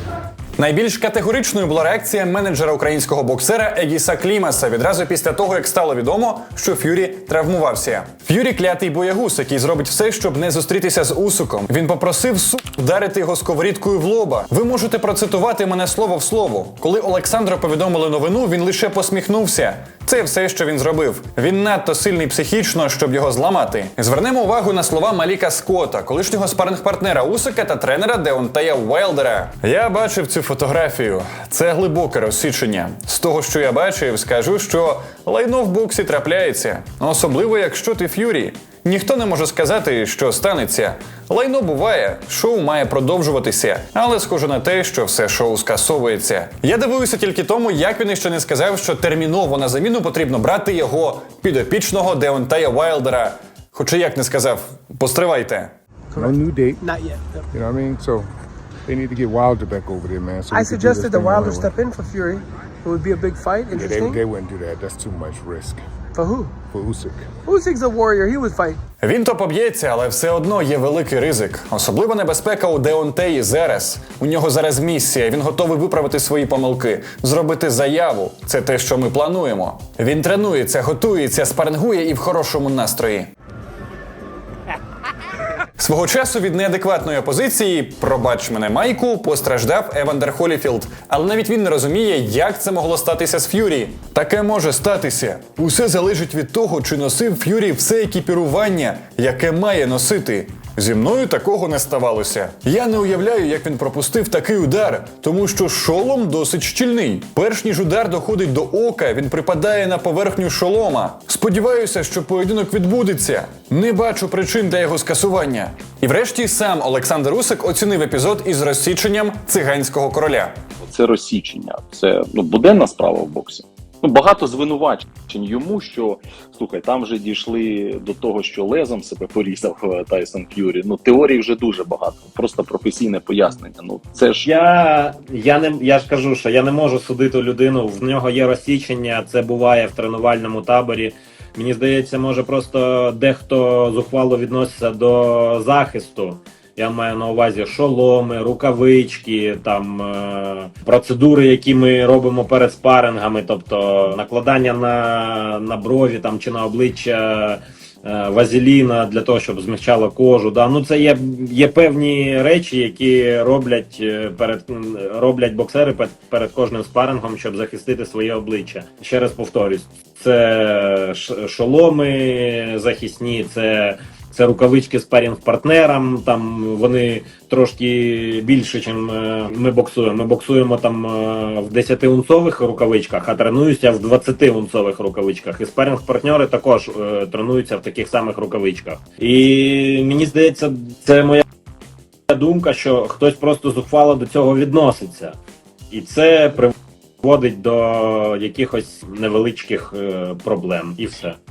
Найбільш категоричною була реакція менеджера українського боксера Егіса Клімаса відразу після того, як стало відомо, що Ф'юрі травмувався. Ф'юрі клятий боягуз, який зробить все, щоб не зустрітися з Усуком. Він попросив су вдарити його сковорідкою в лоба. Ви можете процитувати мене слово в слово. Коли Олександру повідомили новину, він лише посміхнувся. Це все, що він зробив. Він надто сильний психічно, щоб його зламати. Звернемо увагу на слова Маліка Скотта, колишнього спаринг-партнера Усика та тренера Деонтея Уайлдера. Я бачив цю фотографію. Це глибоке розсічення. З того, що я бачив, скажу, що лайно в боксі трапляється, особливо якщо ти ф'юрі. Ніхто не може сказати, що станеться. Лайно буває, шоу має продовжуватися, але схоже на те, що все шоу скасовується. Я дивуюся тільки тому, як він іще не сказав, що терміново на заміну потрібно брати його підопічного Деонтея Вайлдера. Хоча як не сказав, постривайте. No new date. Not yet. You know what I mean? So they need to get Wilder back over there, man. So I suggested the Wilder step in for Fury. It would be a big fight. way. Yeah, they, Interesting. they wouldn't do that. That's too much risk For who? for Usyk. Usyk's a warrior. He would fight. Він то поб'ється, але все одно є великий ризик. Особлива небезпека у Деонтеї зараз. У нього зараз місія. Він готовий виправити свої помилки, зробити заяву. Це те, що ми плануємо. Він тренується, готується, спарингує і в хорошому настрої. Свого часу від неадекватної опозиції, пробач мене Майку, постраждав Евандер Холіфілд. Але навіть він не розуміє, як це могло статися з Ф'юрі. Таке може статися. Усе залежить від того, чи носив Ф'юрі все екіпірування, яке має носити. Зі мною такого не ставалося. Я не уявляю, як він пропустив такий удар, тому що шолом досить щільний. Перш ніж удар доходить до ока, він припадає на поверхню шолома. Сподіваюся, що поєдинок відбудеться. Не бачу причин для його скасування. І врешті сам Олександр Усик оцінив епізод із розсіченням циганського короля. це розсічення. Це ну буденна справа в боксі. Ну багато звинувачень йому, що слухай, там вже дійшли до того, що лезом себе порізав е, Тайсон Ф'юрі. Ну теорій вже дуже багато. Просто професійне пояснення. Ну це ж Я, я не я ж кажу, що я не можу судити людину. В нього є розсічення, це буває в тренувальному таборі. Мені здається, може просто дехто зухвало відноситься до захисту. Я маю на увазі шоломи, рукавички, там е, процедури, які ми робимо перед спарингами, тобто накладання на, на брові там чи на обличчя е, вазеліна для того, щоб змягчало кожу. Да? Ну це є, є певні речі, які роблять е, перед роблять боксери перед, перед кожним спарингом, щоб захистити своє обличчя. Ще раз повторюсь, це шоломи захисні, це. Це рукавички спарінг партнерам. Там вони трошки більше, ніж ми боксуємо. Ми боксуємо там е, в 10-унцових рукавичках, а тренуюся в 20-унцових рукавичках. І спарінг партнери також е, тренуються в таких самих рукавичках. І мені здається, це моя думка, що хтось просто зухвало до цього відноситься, і це приводить до якихось невеличких е, проблем, і все.